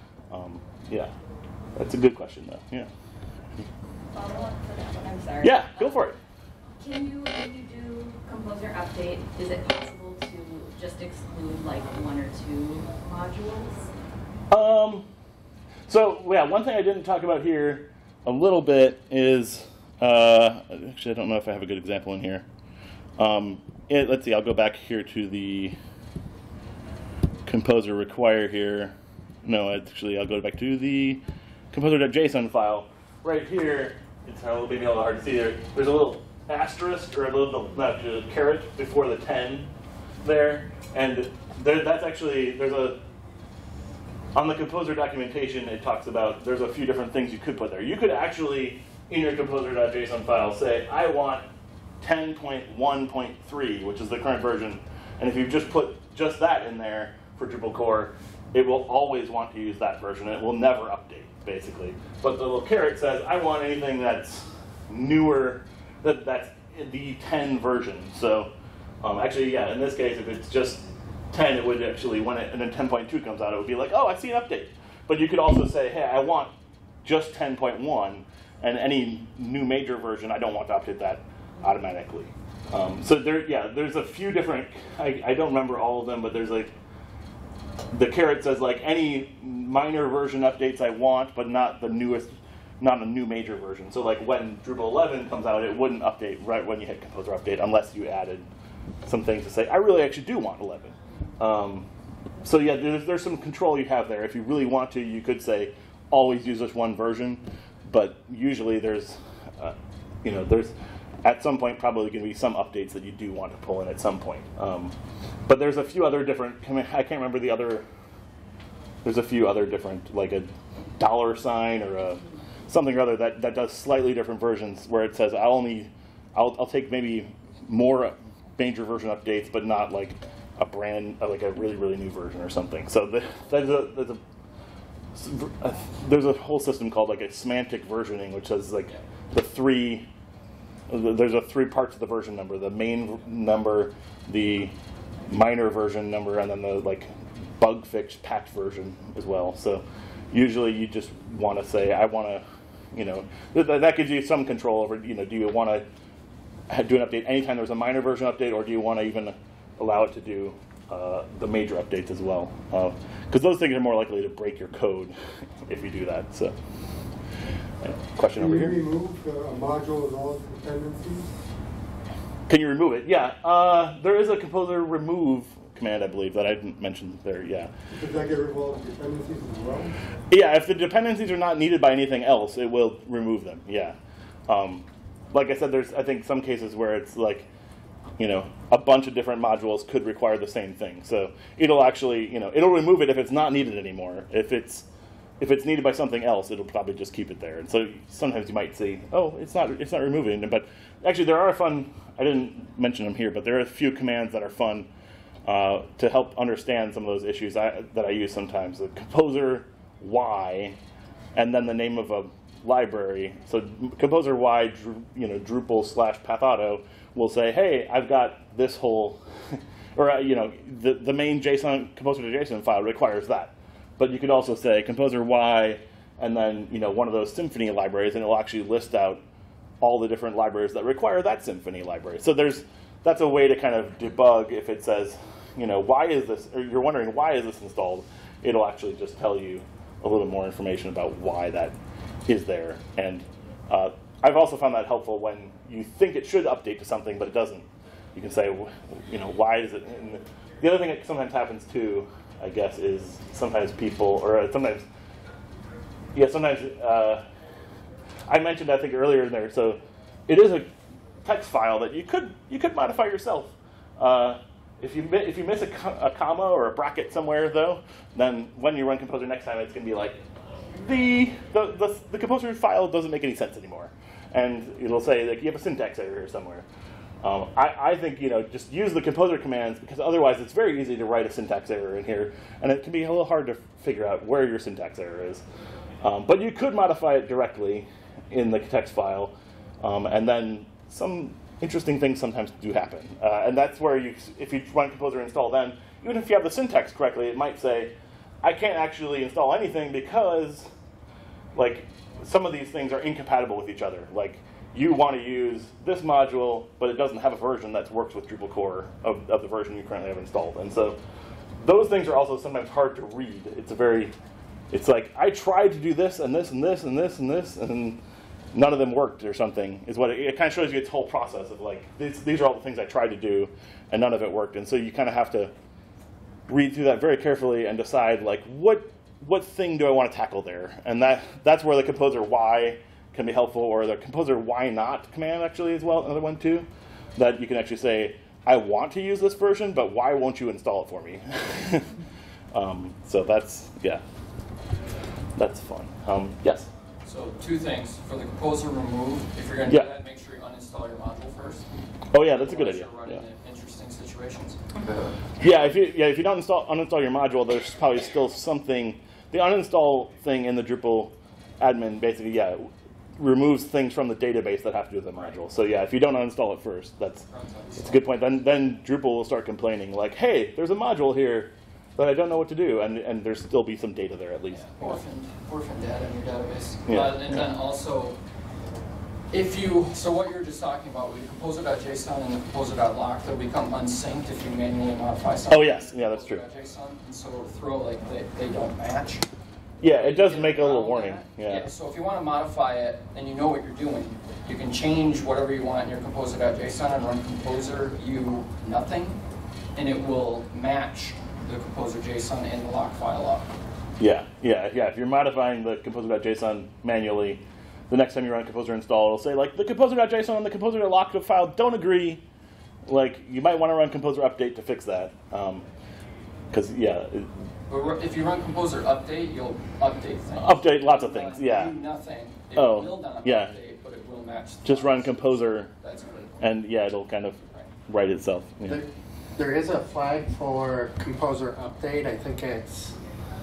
um, yeah, that's a good question though. Yeah, Follow up for that one, I'm sorry. yeah, go for it. Can you, when you do composer update, is it possible to just exclude like one or two modules? Um, so yeah, one thing I didn't talk about here a little bit is uh, actually I don't know if I have a good example in here. Um, it, let's see, I'll go back here to the composer require here. No, actually I'll go back to the composer.json file. Right here, it's a little maybe a little hard to see there. There's a little asterisk or a little not, uh, a caret before the 10 there, and there, that's actually there's a on the composer documentation, it talks about there's a few different things you could put there. You could actually, in your composer.json file, say, I want 10.1.3, which is the current version. And if you just put just that in there for Drupal core, it will always want to use that version. It will never update, basically. But the little caret says, I want anything that's newer, that, that's the 10 version. So um, actually, yeah, in this case, if it's just 10, it would actually, when it, and then 10.2 comes out, it would be like, oh, I see an update. But you could also say, hey, I want just 10.1, and any new major version, I don't want to update that automatically. Um, so there, yeah, there's a few different, I, I don't remember all of them, but there's like, the caret says like any minor version updates I want, but not the newest, not a new major version. So like when Drupal 11 comes out, it wouldn't update right when you hit Composer Update unless you added some things to say, I really actually do want 11. Um, so yeah, there's, there's some control you have there. If you really want to, you could say always use this one version, but usually there's, uh, you know, there's at some point probably going to be some updates that you do want to pull in at some point. Um, but there's a few other different. I, can't remember the other. There's a few other different, like a dollar sign or a something or other that, that does slightly different versions where it says I'll only, I'll, I'll take maybe more major version updates, but not like a brand, like a really really new version or something. So the, there's a a there's a whole system called like a semantic versioning, which says like the three. There's a three parts of the version number: the main number, the minor version number, and then the like bug fix patch version as well. So usually you just want to say, I want to, you know, th- that gives you some control over, you know, do you want to do an update anytime there's a minor version update, or do you want to even allow it to do uh, the major updates as well? Because those things are more likely to break your code if you do that. So, uh, question Can over you remove uh, a module with all dependencies? Can you remove it? Yeah, uh, there is a composer remove command, I believe, that I didn't mention there. Yeah, Does that get rid of all the dependencies as well? yeah. If the dependencies are not needed by anything else, it will remove them. Yeah. Um, like I said, there's I think some cases where it's like, you know, a bunch of different modules could require the same thing. So it'll actually, you know, it'll remove it if it's not needed anymore. If it's if it's needed by something else, it'll probably just keep it there. And so sometimes you might see, oh, it's not it's not removing. But actually, there are fun. I didn't mention them here, but there are a few commands that are fun uh, to help understand some of those issues I, that I use sometimes. The composer why, and then the name of a library. So composer why, you know, Drupal slash Pathauto will say, hey, I've got this whole, or uh, you know, the the main JSON composer.json file requires that. But you could also say composer why, and then you know one of those Symfony libraries, and it will actually list out all the different libraries that require that Symfony library. So there's that's a way to kind of debug if it says, you know, why is this, or you're wondering why is this installed, it'll actually just tell you a little more information about why that is there. And uh, I've also found that helpful when you think it should update to something, but it doesn't. You can say, you know, why is it? And the other thing that sometimes happens too, I guess, is sometimes people, or sometimes, yeah, sometimes uh, I mentioned I think earlier in there. So it is a text file that you could you could modify yourself. Uh, if you if you miss a, a comma or a bracket somewhere though, then when you run Composer next time, it's going to be like the, the the the Composer file doesn't make any sense anymore, and it'll say like you have a syntax error here somewhere. Um, I, I think you know just use the composer commands because otherwise it's very easy to write a syntax error in here, and it can be a little hard to figure out where your syntax error is. Um, but you could modify it directly in the text file, um, and then some interesting things sometimes do happen. Uh, and that's where you, if you run composer install, then even if you have the syntax correctly, it might say, I can't actually install anything because like some of these things are incompatible with each other. Like you want to use this module, but it doesn't have a version that works with Drupal core of, of the version you currently have installed. And so those things are also sometimes hard to read. It's a very, it's like I tried to do this and this and this and this and this and none of them worked or something. Is what it, it kind of shows you its whole process of like these, these are all the things I tried to do and none of it worked. And so you kind of have to read through that very carefully and decide like what what thing do I want to tackle there, and that that's where the composer why can be helpful, or the composer why not command actually as well another one too, that you can actually say I want to use this version, but why won't you install it for me? um, so that's yeah, that's fun. Um, yes. So two things, for the composer remove, if you're gonna Yeah. do that, make sure you uninstall your module first. Oh yeah, that's a good idea. Yeah. interesting situations. Yeah, if you yeah if you don't install uninstall your module, there's probably still something. The uninstall thing in the Drupal admin basically yeah removes things from the database that have to do with the module. So yeah, if you don't uninstall it first, that's that's a good point. Then then Drupal will start complaining like, hey, there's a module here that I don't know what to do, and and there's still be some data there at least. Orphaned, orphan data in your database. Yeah. Uh, and then also, if you, so what you're just talking about, with composer.json and the composer.lock, they'll become unsynced if you manually modify something. Oh yes, yeah, that's true. JSON, and so throw like they, they don't match. Yeah, it does make a little warning. that. Yeah. So if you want to modify it and you know what you're doing, you can change whatever you want in your composer.json and run composer u nothing, and it will match the composer.json in the lock file up. Yeah, yeah, yeah. If you're modifying the composer.json manually, the next time you run composer install, it'll say like the composer.json and the composer.lock file don't agree. Like you might want to run composer update to fix that. Um, because yeah, But if you run composer update, you'll update things. update lots of things. Yeah, u nothing. It Oh, will not yeah. update, but it will match. just run composer, That's good. and yeah, it'll kind of Right. write itself. Yeah. There- There is a flag for composer update, I think it's